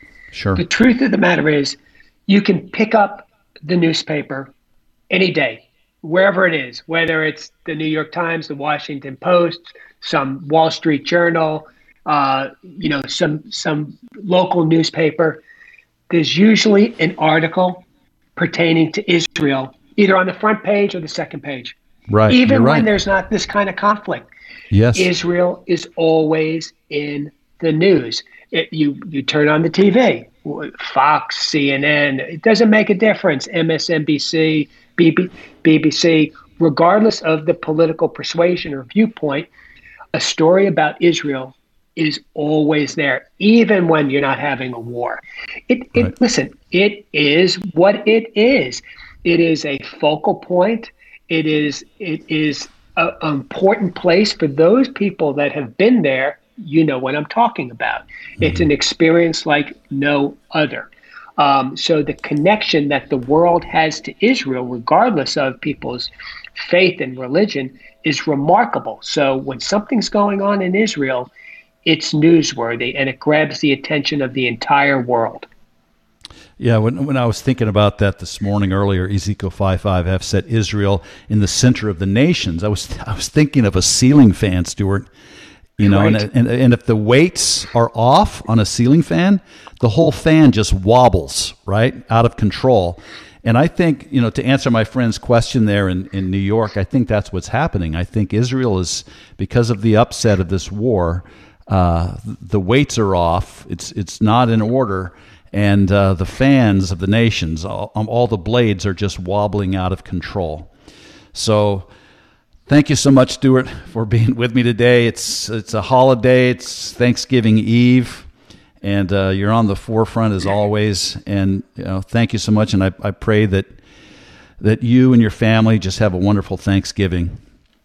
Sure. The truth of the matter is, you can pick up the newspaper any day wherever it is, whether it's the New York Times, the Washington Post, some Wall Street Journal, uh, you know, some some local newspaper. There's usually an article pertaining to Israel, either on the front page or the second page. Right. Even right. when there's not this kind of conflict. Yes. Israel is always in the news. It, you you turn on the TV, Fox, CNN. It doesn't make a difference. MSNBC, BBC, regardless of the political persuasion or viewpoint, a story about Israel is always there, even when you're not having a war. It, it right. listen, it is what it is. It is a focal point. It is it is an important place for those people that have been there. You know what I'm talking about. Mm-hmm. It's an experience like no other. Um, so the connection that the world has to Israel, regardless of people's faith and religion, is remarkable. So when something's going on in Israel, it's newsworthy and it grabs the attention of the entire world. Yeah, when, when I was thinking about that this morning earlier, Ezekiel 5 5 have set Israel in the center of the nations. I was I was thinking of a ceiling fan, Stuart. You know, right. and, and and if the weights are off on a ceiling fan, the whole fan just wobbles, right? Out of control. And I think, you know, to answer my friend's question there in, in New York, I think that's what's happening. I think Israel is, because of the upset of this war, uh, the weights are off. It's, it's not in order. And uh, the fans of the nations, all, all the blades are just wobbling out of control. So, Thank you so much, Stuart, for being with me today. It's it's a holiday. It's Thanksgiving Eve and uh, you're on the forefront as always. And you know, thank you so much. And I, I pray that that you and your family just have a wonderful Thanksgiving.